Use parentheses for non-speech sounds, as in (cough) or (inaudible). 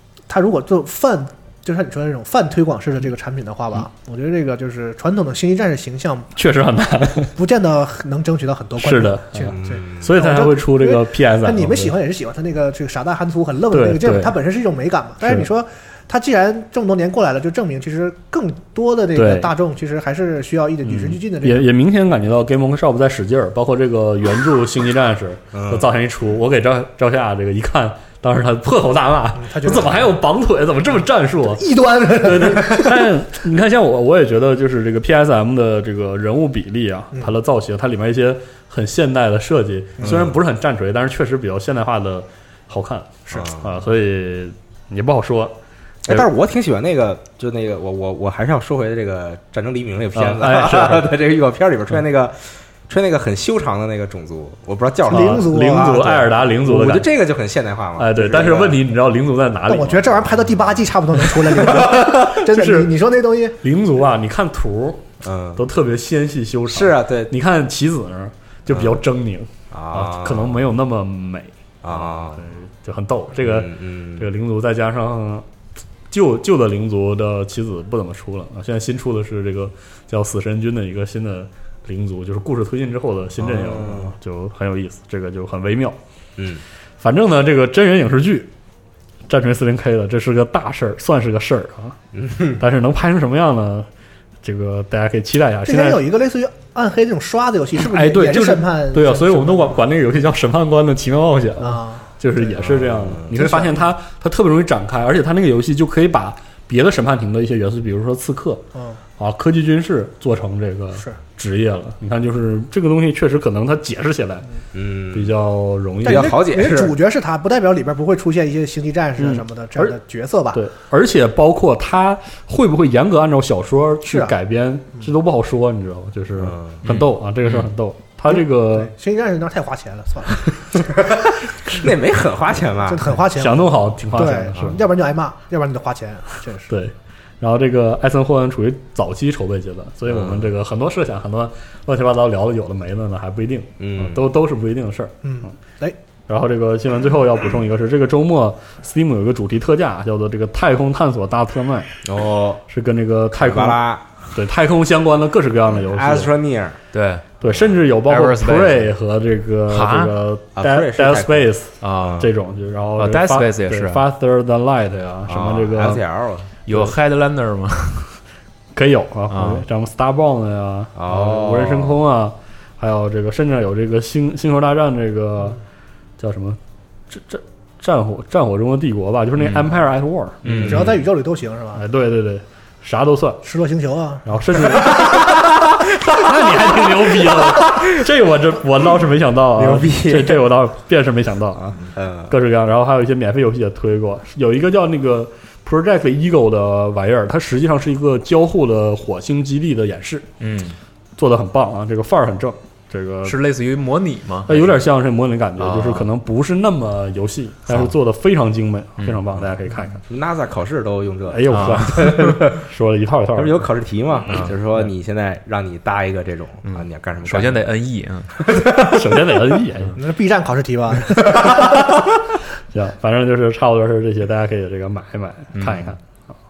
它如果做泛，就像你说的那种泛推广式的这个产品的话吧，嗯我觉得这个就是传统的星际战士形象，确实很难，不见得能争取到很多关注。是的确嗯对。所以他才会出这个 PS。那你们喜欢也是喜欢它那个这个傻大憨粗很愣的对那个劲儿，对它本身是一种美感嘛。但是是你说它既然这么多年过来了，就证明其实更多的这个对嗯大众其实还是需要一点与时俱进的这也个。也明显感觉到 Game Workshop 在使劲儿，包括这个原著《星际战士》的造型一出，我给赵赵夏这个一看，当时他破口大骂，他觉得我怎么还有绑腿？怎么这么战术啊？异端，对对，但你看，像我，我也觉得就是这个 PSM 的这个人物比例啊，嗯它的造型，它里面一些很现代的设计，虽然不是很战锤，但是确实比较现代化的好看，是啊，所以也不好说。呃哎但是我挺喜欢那个，就那个，我我我还是要说回这个《战争黎明》这个片子，啊 (laughs) 哎是在这个预告片里边出现那个出现那个很修长的那个种族，我不知道叫什么，灵族啊灵族，对艾尔达灵族我觉的得感觉，这个就很现代化嘛。哎，对，就但是啊那个问题，你知道灵族在哪里 (laughs) 但我吗觉？得这玩意儿拍到第八季差不多能出来 (laughs) 了，真的。是你你说那东西，灵族啊，你看图嗯，都特嗯别纤细修长，是，啊，对你看棋子那儿就比较狰狞啊，可能没有那么美，啊，就很逗。这这个嗯，这个灵族再加上旧旧的灵族的棋子不怎么出了啊，现在新出的是这个叫死神军的一个新的灵族，就是故事推进之后的新阵营，哦啊就很有意思，这个就很微妙。嗯反正呢，这个真人影视剧《战锤四零 K》的，这是个大事儿，算是个事儿啊。但是能拍成什么样呢？这个大家可以期待一下。之啊现前在有一个类似于暗黑这种刷的游戏，是不是也？哎，对，也就是审判。对啊，所以我们都管管那个游戏叫《审判官的奇妙冒险》啊，就是也是这样的嗯。你会发现它它特别容易展开，而且它那个游戏就可以把别的审判庭的一些元素，比如说刺客嗯，啊、科技军事做成这个是。职业了。你看，就是这个东西确实可能它解释起来嗯，比较容易但比。较人家好解人家释主角是他，不代表里边不会出现一些星际战士啊什么的这样的角色吧？嗯对，而且包括它会不会严格按照小说是去啊改编，这都不好说，你知道吗？就是嗯很逗啊，这个事儿很逗。它这个对，星际战士那太花钱了，算了，那没很花钱吧真的？很花钱。想弄好挺花钱对的，是吧，啊要不然就挨骂，要不然你得花钱，真是。对，然后这个艾森霍恩处于早期筹备阶段，所以我嗯们这个很多设想、很多乱七八糟聊的有的没的呢，还不一定，嗯都都是不一定的事儿。嗯，哎，然后这个新闻最后要补充一个是，这个周末 Steam 有一个主题特价，叫做这个太空探索大特卖，哦，是跟这个太巴空拉对太空相关的各式各样的游戏。 Astroneer 对对，甚至有包括 Everspace Prey 和这个哈这个啊 Dead Prey 是 Dead 太空 Space 啊，这种，就然后啊这个 Dead Fa- Space 也对是啊啊 Faster Than Light 呀，什么这啊个 SL 有 Headlander 吗？可以有啊啊，什么 Starbound 呀，哦啊无人升空啊，还有这个甚至有这个星星球大战这个叫什么这这。战火战火中的帝国吧，就是那嗯 Empire at War，嗯只要在宇宙里都行是吧？哎，对对对，啥都算。失落星球啊，然后 (laughs) 甚至，那你还挺牛 (laughs) 逼的，这我这我倒是没想到啊，牛逼这这我倒便是没想到啊，嗯，各式各样。然后还有一些免费游戏也推过，有一个叫那个 Project Eagle 的玩意儿，它实际上是一个交互的火星基地的演示，嗯，做的很棒啊，这个范儿很正，这个哎是类似于模拟吗？呃它有点像是模拟的感觉，啊就是可能不是那么游戏，但是做的非常精美，非常棒，大家可以看一看。嗯 NASA 考试都用这哎，呦啊呵， (laughs) 说了一套一套它的，不是有考试题吗哦嗯？就是说你现在让你搭一个这种啊，你要干什么？首先得 NE，嗯，首先得 N E，哎呀那是 B 站考试题吧？ (laughs) (laughs) 行，反正就是差不多是这些，大家可以这个买一买，看一看。好，